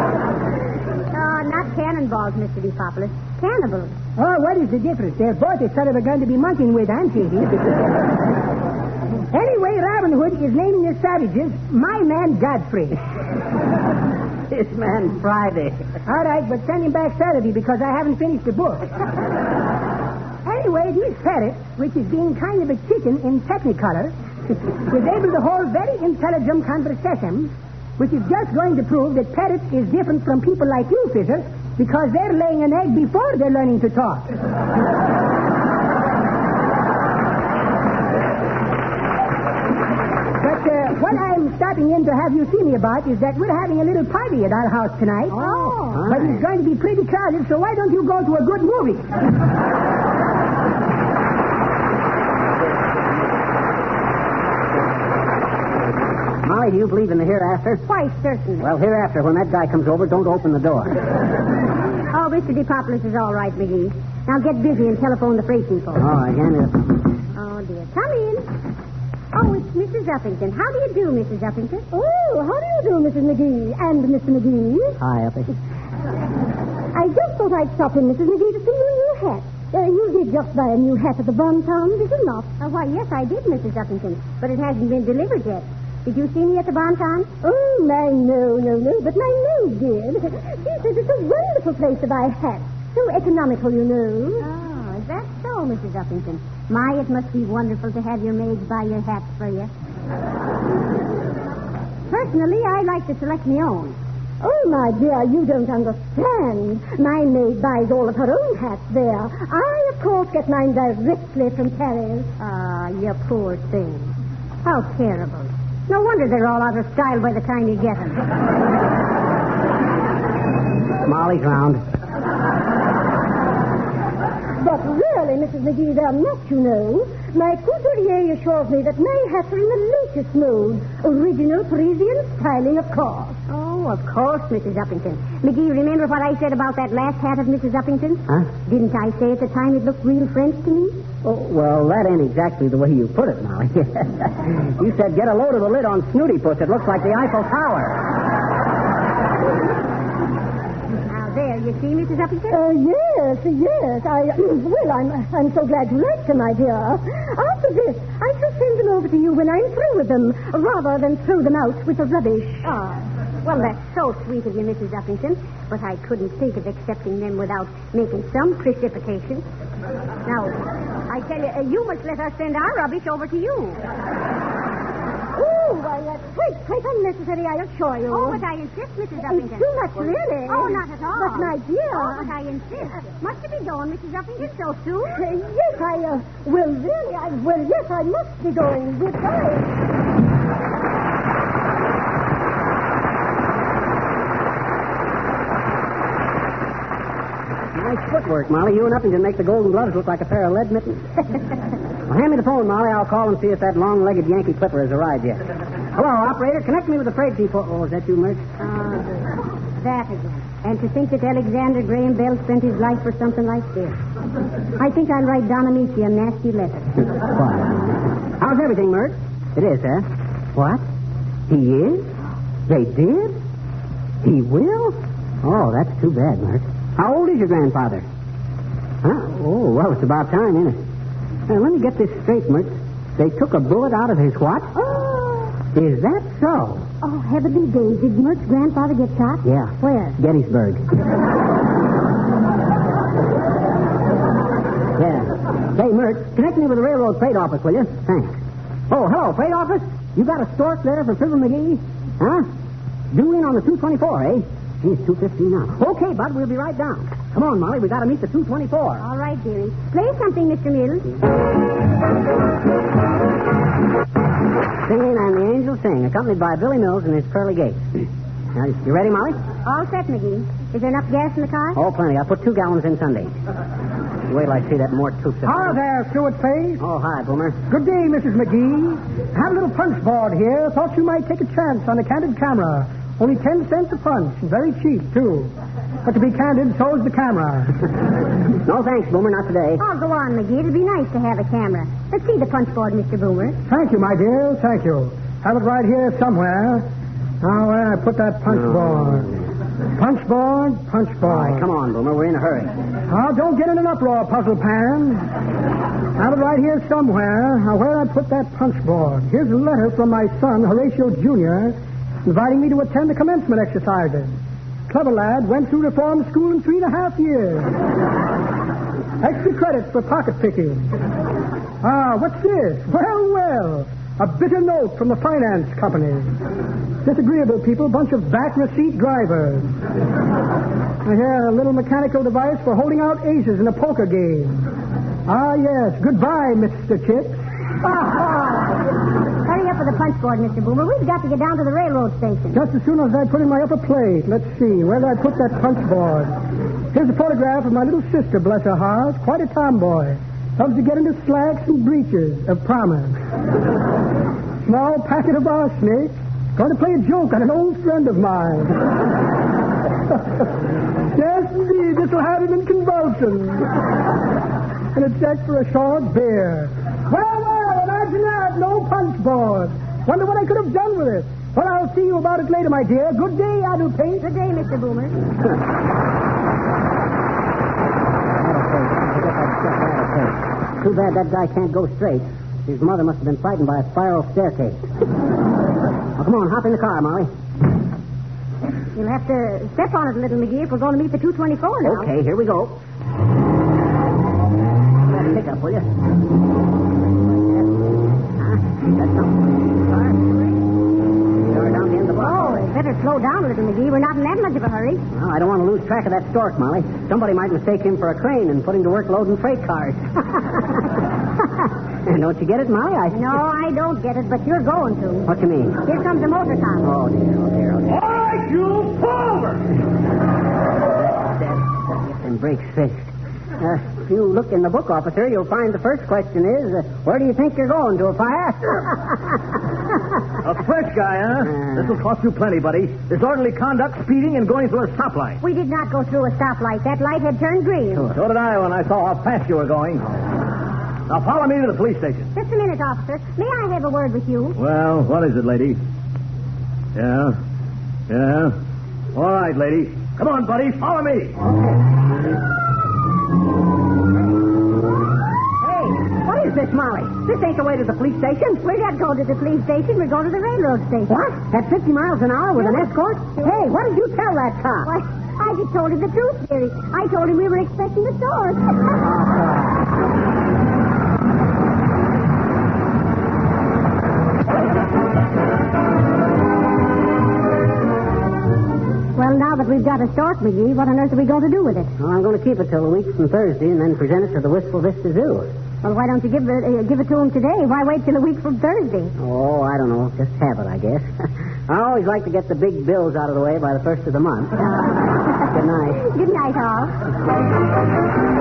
Uh, not cannonballs, Mr. DePopulis. Cannibals. Oh, what is the difference? They're both a sort of a gun to be monkeying with, aren't they? anyway, Robin Hood is naming his savages My Man Godfrey. This man Friday. All right, but send him back Saturday because I haven't finished the book. anyway, this parrot, which is being kind of a chicken in Technicolor, is able to hold very intelligent conversations, which is just going to prove that parrots is different from people like you, Fisher, because they're laying an egg before they're learning to talk. But uh, what I'm stopping in to have you see me about is that we're having a little party at our house tonight. Oh. But it's going to be pretty crowded, so why don't you go to a good movie? Molly, do you believe in the hereafter? Quite certainly. Well, hereafter, when that guy comes over, don't open the door. Oh, Mr. DePopulis is all right, McGee. Now get busy and telephone the freight people. Oh, I can't. Oh, dear. Come in. Oh, it's Mrs. Uppington. How do you do, Mrs. Uppington? Oh, how do you do, Mrs. McGee and Mr. McGee? Hi, Uppy. I just thought I'd stop in, Mrs. McGee, to see your new hat. Uh, you did just buy a new hat at the Bon Town, did you not? Uh, why, yes, I did, Mrs. Uppington, but it hasn't been delivered yet. Did you see me at the Bonton? Oh, my, no, no, no, but my no did. She says it's a wonderful place to buy hats. So economical, you know. Oh, is that so, Mrs. Uppington? My, it must be wonderful to have your maids buy your hats for you. Personally, I like to select my own. Oh, my dear, you don't understand. My maid buys all of her own hats there. I, of course, get mine directly from Paris. Ah, you poor thing. How terrible. No wonder they're all out of style by the time you get them. Molly's round. But really, Mrs. McGee, they're not, you know. My couturier assures me that my hats are in the latest mode. Original Parisian styling, of course. Oh, of course, Mrs. Uppington. McGee, remember what I said about that last hat of Mrs. Uppington's? Huh? Didn't I say at the time it looked real French to me? Oh, well, that ain't exactly the way you put it, Molly. you said get a load of the lid on Snooty Puss. It looks like the Eiffel Tower. Now, there, you see, Mrs. Uppington? Uh, yes, yes. I uh, well, I'm I'm so glad you liked them, my dear. After this, I shall send them over to you when I'm through with them, rather than throw them out with the rubbish. Oh, well, that's so sweet of you, Mrs. Uppington. But I couldn't think of accepting them without making some precipitation. Now, I tell you, uh, you must let us send our rubbish over to you. Oh, why that's quite quite unnecessary, I assure you. Oh, but I insist, Mrs. it's Uppington. too much, really. Oh, not at all. But my dear. Oh, but I insist. Must you be going, Mrs. Uppington, so Uh, soon? yes, I uh, well, really, I well, yes, I must be going. Goodbye. Nice footwork, Molly. You and Uppington make the golden gloves look like a pair of lead mittens. well, hand me the phone, Molly. I'll call and see if that long-legged Yankee clipper has arrived yet. Hello, operator. Connect me with the freight people. Oh, is that you, Merch? That again. And to think that Alexander Graham Bell spent his life for something like this. I think I'll write Don Amici a nasty letter. Why? How's everything, Mert? It is, huh? What? He is? They did? He will? Oh, that's too bad, Mert. How old is your grandfather? Huh? Oh, well, it's about time, isn't it? Now, let me get this straight, Mert. They took a bullet out of his what? Oh, Is that so? Oh, heavenly days. Did Mert's grandfather get shot? Yeah. Where? Gettysburg. yeah. Hey, Mert, connect me with the railroad freight office, will you? Thanks. Oh, hello, freight office? You got a stork there for Fizzle McGee? Huh? Due in on the 224, eh? Geez, 215 now. Okay, bud, we'll be right down. Come on, Molly, we gotta meet the 224. All right, dearie. Play something, Mr. Mills. Singing and the Angels Sing, accompanied by Billy Mills and his Pearly Gates. Now, you ready, Molly? All set, McGee. Is there enough gas in the car? Oh, plenty. I put two gallons in Sunday. Wait till I see that more tooth. Hi there, Stuart Face. Oh, hi, Boomer. Good day, Mrs. McGee. Have a little punch board here. Thought you might take a chance on a candid camera. Only ten cents a punch, and very cheap, too. But to be candid, so's the camera. No thanks, Boomer, not today. Oh, go on, McGee. It'll be nice to have a camera. Let's see the punch board, Mr. Boomer. Thank you, my dear. Thank you. Have it right here somewhere. Now, where I put that punch board. Punch board, punch board. All right, come on, Boomer. We're in a hurry. Now, Ah, don't get in an uproar, Puzzle Pan. Have it right here somewhere. Now, where I put that punch board. Here's a letter from my son, Horatio Jr., inviting me to attend the commencement exercises. Clever lad, went through reform school in three and a half years. Extra credits for pocket picking. Ah, what's this? Well, well. A bitter note from the finance company. Disagreeable people, bunch of back receipt drivers. I hear a little mechanical device for holding out aces in a poker game. Ah, yes. Goodbye, Mr. Chips. Hurry up with the punch board, Mr. Boomer. We've got to get down to the railroad station. Just as soon as I put in my upper plate, let's see, where did I put that punch board? Here's a photograph of my little sister, bless her heart, quite a tomboy. Loves to get into slacks and breeches of promise. Small packet of arsenic. Going to play a joke on an old friend of mine. yes, indeed, this will have him in convulsions. and a check for a short beer. Well, well, imagine that. No punch board. Wonder what I could have done with it. Well, I'll see you about it later, my dear. Good day, Adult Paint. Good day, Mr. Boomer. Too bad that guy can't go straight. His mother must have been frightened by a spiral staircase. now, come on, hop in the car, Molly. You'll have to step on it a little, McGee, if we're going to meet the 224 now. Okay, here we go. Pick up, will you? You're down the end of the block. Oh, better slow down a little, McGee. We're not in that much of a hurry. Well, I don't want to lose track of that stork, Molly. Somebody might mistake him for a crane and put him to work loading freight cars. don't you get it, Molly? I... No, I don't get it, but you're going to. What you mean? Here comes the motor car. Oh, dear, oh, dear, oh, dear. All right, you forward! Get them brakes fixed. Uh, if you look in the book, officer, you'll find the first question is, uh, where do you think you're going, to a fire? A French guy, huh? Hmm. This will cost you plenty, buddy. Disorderly conduct, speeding, and going through a stoplight. We did not go through a stoplight. That light had turned green. Oh. So did I when I saw how fast you were going. Now follow me to the police station. Just a minute, officer. May I have a word with you? Well, what is it, lady? Yeah, yeah. All right, lady. Come on, buddy. Follow me. Hey, what is this, Molly? This ain't the way to the police station. We're not going to the police station. We're going to the railroad station. What? At 50 miles an hour with an escort? Hey, what did you tell that cop? Why, I just told him the truth, dearie. I told him we were expecting the storm. well, now that we've got a stork, McGee, what on earth are we going to do with it? Well, I'm going to keep it till a week from Thursday and then present it to the Wistful Vista Zoo. Well, why don't you give it, uh, give it to him today? Why wait till a week from Thursday? Oh, I don't know. Just have it, I guess. I always like to get the big bills out of the way by the first of the month. Good night. Good night, all.